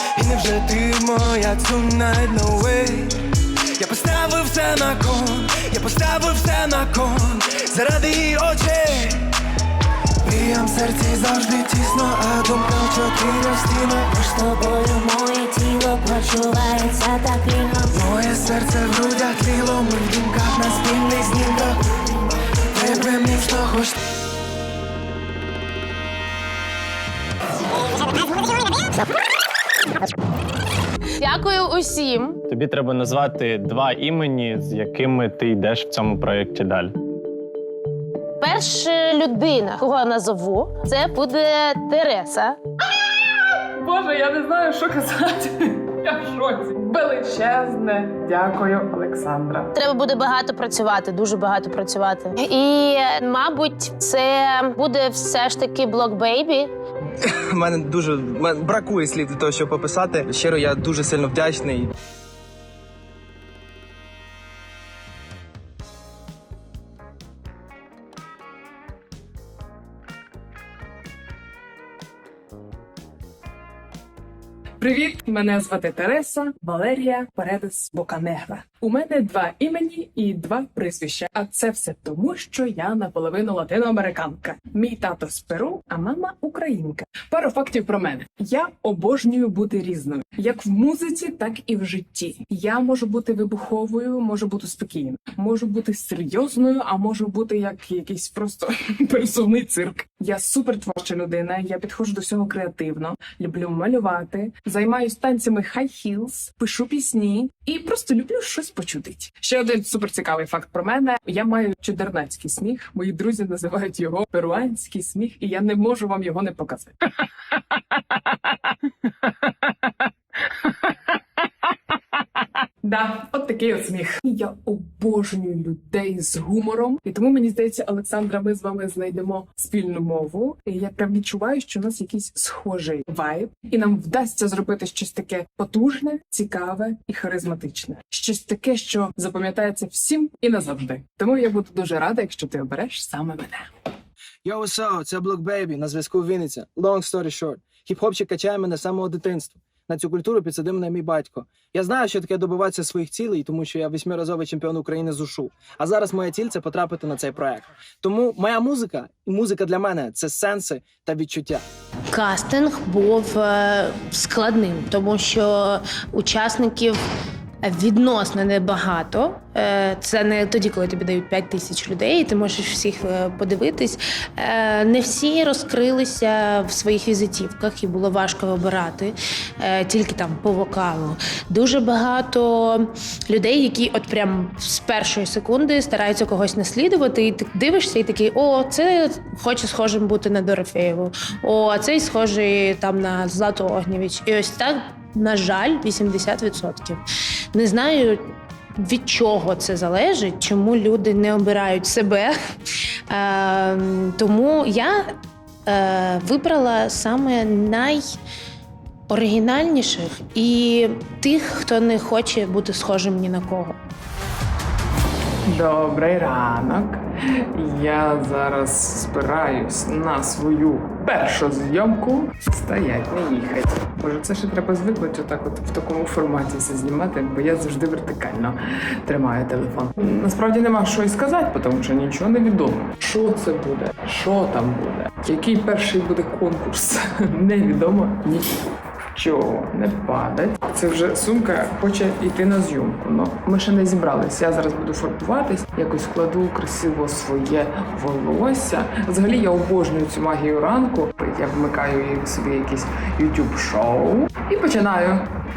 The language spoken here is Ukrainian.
І невже ти моя tonight, no Я поставив все на кон, я поставив все на кон Заради очей Мріям серці завжди тісно, а думка в чотирьох стінах Між тобою моє тіло почувається так вільно. Моє серце в грудях тліло, ми в думках на спільних знімках Тебе міцно хоч Дякую усім. Тобі треба назвати два імені, з якими ти йдеш в цьому проєкті далі. Перша людина, кого я назову, це буде Тереса. Боже, я не знаю, що казати. Я в шоці. Величезне дякую, Олександра. Треба буде багато працювати, дуже багато працювати. І, мабуть, це буде все ж таки блок бейбі. У мене дуже мене бракує слів для того, щоб описати. Щиро, я дуже сильно вдячний. Привіт, мене звати Тереса Валерія Передес Боканегра. У мене два імені і два прізвища. А це все тому, що я наполовину латиноамериканка. Мій тато з Перу, а мама українка. Пару фактів про мене. Я обожнюю бути різною, як в музиці, так і в житті. Я можу бути вибуховою, можу бути спокійною, можу бути серйозною, а можу бути як якийсь просто пересувний цирк. Я супертворча людина. Я підходжу до всього креативно, люблю малювати, займаюсь танцями heels, пишу пісні і просто люблю щось почудить. Ще один суперцікавий факт про мене: я маю чудернацький сміх. Мої друзі називають його перуанський сміх, і я не можу вам його не показати. Да, от такий от сміх. Я обожнюю людей з гумором, і тому мені здається, Олександра, ми з вами знайдемо спільну мову. І я прям відчуваю, що у нас якийсь схожий вайб, і нам вдасться зробити щось таке потужне, цікаве і харизматичне. Щось таке, що запам'ятається всім і назавжди. Тому я буду дуже рада, якщо ти обереш саме мене. Йоу, so, це Block Baby, на зв'язку Вінниця. Long story short. Хіп-хопчик качає мене самого дитинства. На цю культуру підсадив мій батько. Я знаю, що таке добиватися своїх цілей, тому що я восьмиразовий чемпіон України з ушу. А зараз моя ціль це потрапити на цей проект. Тому моя музика і музика для мене це сенси та відчуття. Кастинг був е, складним, тому що учасників відносно небагато. Е, Це не тоді, коли тобі дають 5 тисяч людей, і ти можеш всіх е, подивитись. Е, Не всі розкрилися в своїх візитівках, і було важко вибирати тільки там по вокалу. Дуже багато людей, які от прям з першої секунди стараються когось наслідувати, і ти дивишся, і такий, о, це хоче схожим бути на Дорофеєву, о, а цей схожий там на Злату Огнєвіч. І ось так, на жаль, 80%. Не знаю. Від чого це залежить, чому люди не обирають себе. Е, тому я е, вибрала саме найоригінальніших і тих, хто не хоче бути схожим ні на кого. Добрий ранок. Я зараз збираюсь на свою першу зйомку. Стоять, не їхать. Може, це ще треба звикнути отак от в такому форматі все знімати, бо я завжди вертикально тримаю телефон. Насправді нема що й сказати, тому що нічого не відомо. Що це буде? Що там буде? Який перший буде конкурс? Невідомо нічого. Чого не падать. Це вже сумка хоче йти на зйомку. Ну ми ще не зібралися. Я зараз буду фарбуватись, якось вкладу красиво своє волосся. Взагалі я обожнюю цю магію ранку. Я вмикаю собі якісь youtube шоу і починаю.